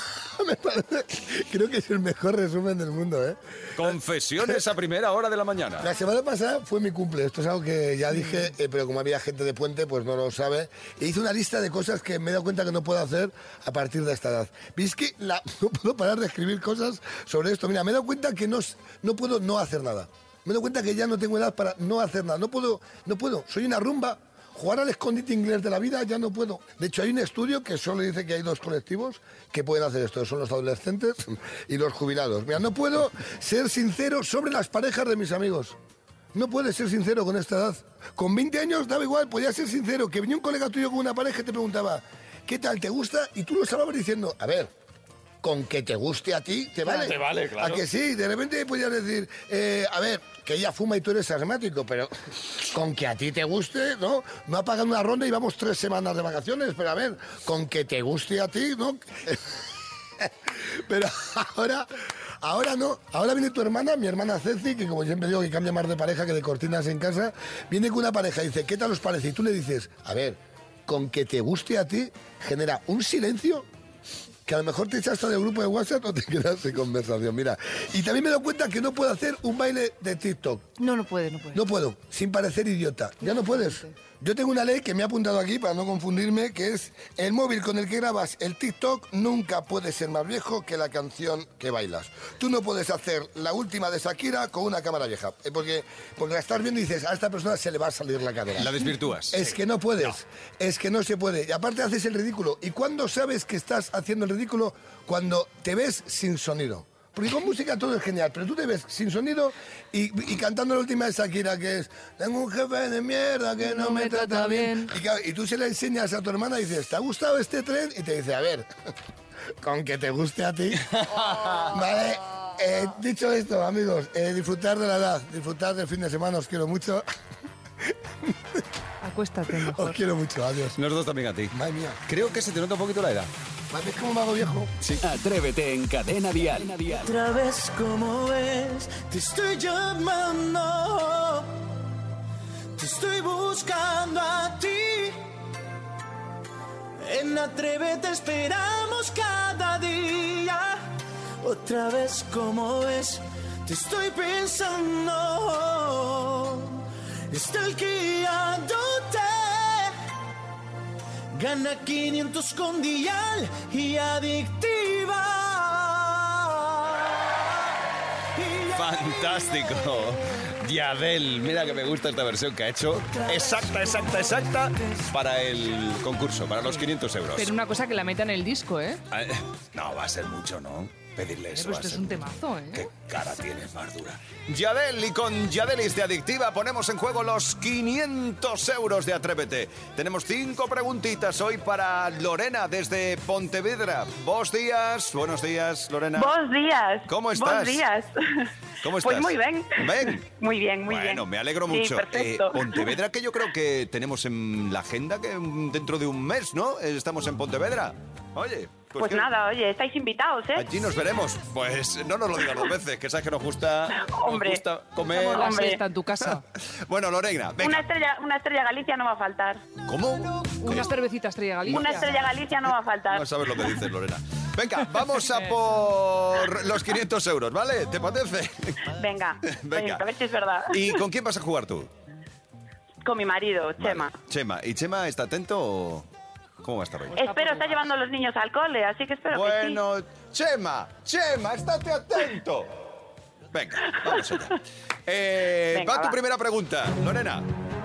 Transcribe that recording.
Creo que es el mejor resumen del mundo, ¿eh? Confesiones a primera hora de la mañana. La semana pasada fue mi cumple, esto es algo que ya dije, eh, pero como había gente de puente, pues no lo sabe. E hice una lista de cosas que me he dado cuenta que no puedo hacer a partir de esta edad. ¿Veis que la- no puedo parar de escribir cosas sobre esto? Mira, me he dado cuenta que no, s- no puedo no hacer nada. Me he dado cuenta que ya no tengo edad para no hacer nada. No puedo, no puedo. Soy una rumba. Jugar al escondite inglés de la vida ya no puedo. De hecho, hay un estudio que solo dice que hay dos colectivos que pueden hacer esto. Son los adolescentes y los jubilados. Mira, no puedo ser sincero sobre las parejas de mis amigos. No puedes ser sincero con esta edad. Con 20 años daba igual, podías ser sincero. Que venía un colega tuyo con una pareja y te preguntaba, ¿qué tal? ¿Te gusta? Y tú lo estabas diciendo, a ver, con que te guste a ti, ¿te vale? Te vale, claro. A que sí, de repente podías decir, eh, a ver, que ella fuma y tú eres asmático, pero con que a ti te guste, ¿no? No apagan una ronda y vamos tres semanas de vacaciones, pero a ver, con que te guste a ti, ¿no? Pero ahora, ahora no. Ahora viene tu hermana, mi hermana Ceci, que como siempre digo que cambia más de pareja que de cortinas en casa, viene con una pareja y dice, ¿qué tal os parece? Y tú le dices, a ver, con que te guste a ti, genera un silencio que a lo mejor te echas hasta del grupo de WhatsApp o te quedas sin conversación. Mira, y también me he dado cuenta que no puedo hacer un baile de TikTok. No, no puede, no puede. No puedo, sin parecer idiota. Ya no puedes. Yo tengo una ley que me ha apuntado aquí para no confundirme, que es el móvil con el que grabas el TikTok nunca puede ser más viejo que la canción que bailas. Tú no puedes hacer la última de Shakira con una cámara vieja, eh, porque, porque la estás viendo y dices, a esta persona se le va a salir la cadera. La desvirtúas. Es que no puedes, es que no se puede. Y aparte haces el ridículo. ¿Y cuándo sabes que estás haciendo el ridículo? Cuando te ves sin sonido. Porque con música todo es genial, pero tú te ves sin sonido y, y cantando la última de Shakira, que es Tengo un jefe de mierda que no, me trata bien. Y, claro, y tú se la enseñas a tu hermana y dices, ¿te ha gustado este tren? Y te dice, a ver, con que te guste a ti. vale, eh, dicho esto, amigos, eh, disfrutar de la edad, disfrutar del fin de semana, os quiero mucho. Acuéstate mejor. Os quiero mucho, adiós. Nosotros también a ti. Madre mía. Creo que se te nota un poquito la edad. Es como un mago viejo. Atrévete en Cadena Dial. Otra vez como ves, te estoy llamando, te estoy buscando a ti. En Atrévete esperamos cada día. Otra vez como ves, te estoy pensando, estalqueándote. Gana 500 con Dial y Adictiva. Fantástico. Diadel, mira que me gusta esta versión que ha hecho. Exacta, exacta, exacta. Para el concurso, para los 500 euros. Pero una cosa que la meta en el disco, ¿eh? Ah, No, va a ser mucho, ¿no? Pedirle Pero eso. va a esto es ser un mucho. temazo, ¿eh? ¿Qué cara tienes, Mardura? Yadel, y con Yadelis de Adictiva ponemos en juego los 500 euros de Atrévete. Tenemos cinco preguntitas hoy para Lorena desde Pontevedra. Vos días, buenos días, Lorena. Buenos días. ¿Cómo Buenos estás? días. ¿Cómo estás? Pues muy bien. Ven. Muy bien, muy bien. Bueno, me alegro Sí, mucho. perfecto. Eh, Pontevedra, que yo creo que tenemos en la agenda que mm, dentro de un mes, ¿no? Eh, Estamos en Pontevedra. Oye, pues, Pues, ¿qué? nada, oye, estáis invitados, ¿eh? Allí nos veremos. Pues no nos lo digas dos veces, que sabes que nos gusta, nos Hombre. gusta comer. Hacemos la Hombre. siesta en tu casa. bueno, Lorena, venga. Una estrella, una estrella Galicia no va a faltar. ¿Cómo? Una cervecita estrella Galicia. Una estrella Galicia no va a faltar. No sabes lo que dices, Lorena. Venga, vamos a por los 500 euros, ¿vale? ¿Te parece? Venga, Venga. a ver si es verdad. ¿Y con quién vas a jugar tú? Con mi marido, Chema. Chema. ¿Y Chema está atento o cómo va a estar hoy? Espero, está llevando a los niños al cole, así que espero que sí. Bueno, Chema, Chema, estate atento. Venga, vamos allá. Eh, Venga, va tu va. primera pregunta, Lorena.